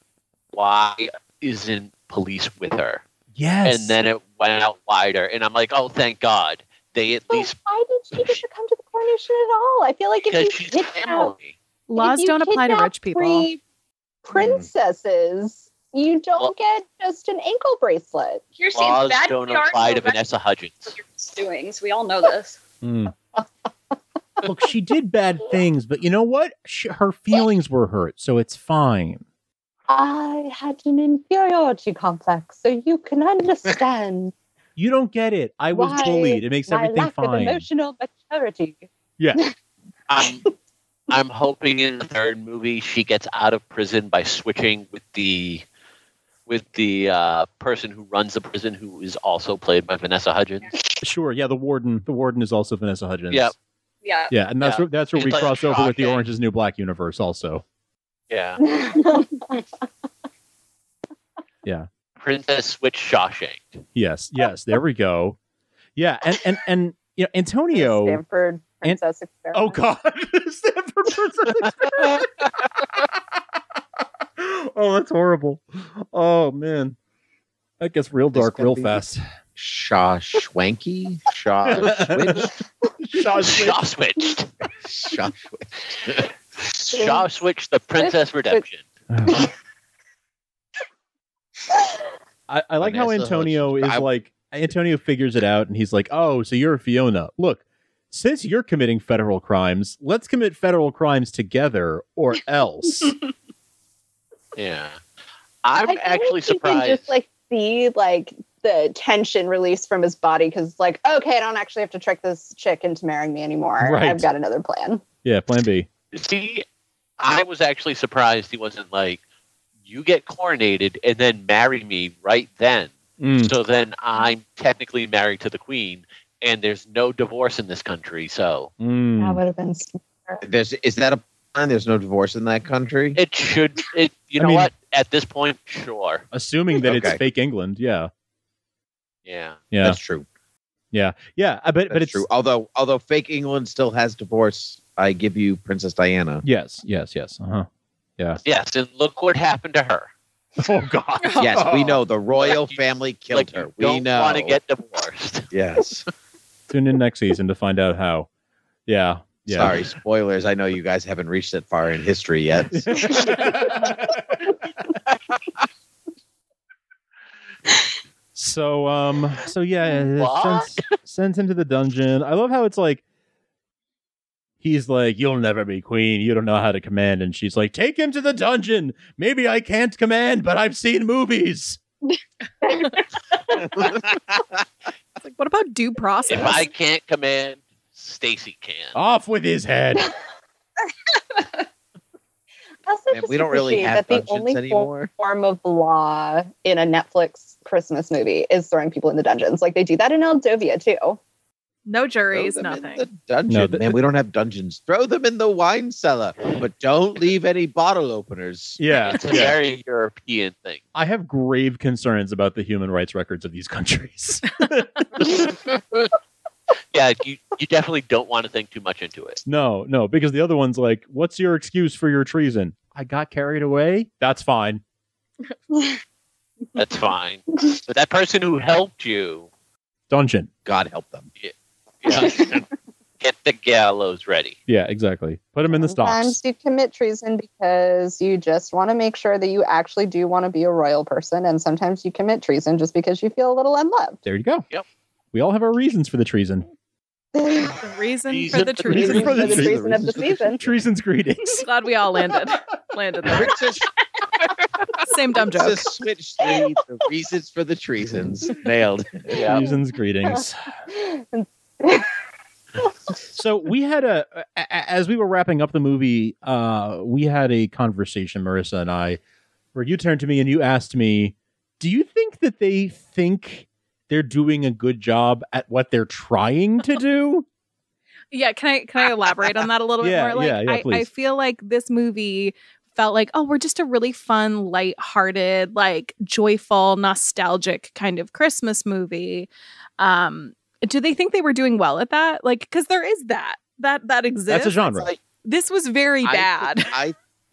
why isn't police with her? yes And then it went out wider. And I'm like, oh, thank God. They at So least, why did she get to come to the coronation at all? I feel like if because you she's kidnap- family. Laws if you don't apply to kidnap rich people. Hmm. three princesses, you don't Well- get just an ankle bracelet. Here seems Laws bad don't PR apply to for Vanessa Hudgens. Vanessa's doings. We all know this. Mm. look she did bad things but you know what she, her feelings were hurt so it's fine I had an inferiority complex, so you can understand you don't get it i was Why- bullied it makes my everything lack of fine emotional maturity. I'm, I'm hoping in the third movie she gets out of prison by switching with the with the uh, person who runs the prison, who is also played by Vanessa Hudgens. sure yeah the warden the warden is also vanessa hudgens Yep. Yeah. Yeah, and that's Yeah. where, that's where we It's like cross over with the shocking. Orange is New Black universe, also. Yeah, Yeah. Princess Switch Shawshank. Yes, yes, there we go. Yeah, and and and you know Antonio. Stanford And- Princess Oh Experiment. God, Stanford Princess Experiment. oh, that's horrible. Oh man, that gets real This dark could real be- fast. Shaw Schwanky? Shaw Switch? Shaw switched. Shaw Shaw switched the Princess Redemption. I, I like how Vanessa Antonio Hudgens. is I- like Antonio figures it out, and he's like, "Oh, so you're Fiona? Look, since you're committing federal crimes, let's commit federal crimes together, or else." Yeah. I'm I feel actually like you can surprised. Just like see like the tension released from his body because it's like, okay, I don't actually have to trick this chick into marrying me anymore. Right. I've got another plan. yeah, Plan B. See, I was actually surprised he wasn't like, you get coronated and then marry me right then. Mm. So then I'm technically married to the queen, and there's no divorce in this country. So Mm. That would have been. There's is that a plan? There's no divorce in that country. it should, it, you I know mean- what? At this point, sure. Assuming that it's Okay. fake England, yeah, Yeah. yeah, That's true. yeah. I- But That's but it's true. Although although fake England still has divorce, I give you Princess Diana. Yes, yes, yes. Uh huh. Yeah. Yes, and look what happened to her. Oh God. Yes, we know the royal Like you- family killed like, her. you We don't know. want to get divorced. yes. Tune in next season to find out how. Yeah. Yeah. Sorry, spoilers. I know you guys haven't reached that far in history yet. so um so yeah it What? sends, sends him to the dungeon i love how it's like he's like you'll never be queen you don't know how to command and she's like take him to the dungeon maybe i can't command but i've seen movies It's like, what about due process? if I can't command, Stacy can. off with his head I also Man, just we don't really appreciate have that the dungeons only anymore. form of law in a Netflix Christmas movie is throwing people into dungeons. Like they do that in Eldovia too. no Throw juries, them in nothing. the dungeon, No, th- man. We don't have dungeons. Throw them in the wine cellar, but don't leave any bottle openers. yeah It's a very European thing. i have grave concerns about the human rights records of these countries Yeah, you, you definitely don't want to think too much into it. No, no, because the other one's like, "What's your excuse for your treason?" I got carried away. That's fine. That's fine. But that person who helped you, Dungeon. God help them. yeah, get the gallows ready. Yeah, exactly. Put him in the Sometimes stocks. you commit treason because you just want to make sure that you actually do want to be a royal person, and sometimes you commit treason just because you feel a little unloved. There you go. Yep. We all have our reasons for the treason. The reason, Reason for the for the treason. reason for the the treason. treason of the season. Treason's greetings. Glad we all landed. landed there. Princess, Same dumb joke. Princess Switch three, the reasons for the treasons. Nailed. Yeah. Treason's greetings. So we had a, a- a- as we were wrapping up the movie, uh, we had a conversation, Marissa and I, where you turned to me and you asked me, "Do you think that they think they're doing a good job at what they're trying to do?" Yeah, can I can I elaborate on that a little bit Yeah, more? Like yeah, yeah, I, I please. feel like this movie felt like, oh, we're just a really fun, lighthearted, like joyful, nostalgic kind of Christmas movie. Um, do they think they were doing well at that? Like, because there is that. That that exists. That's a genre. like- This was very I- bad. I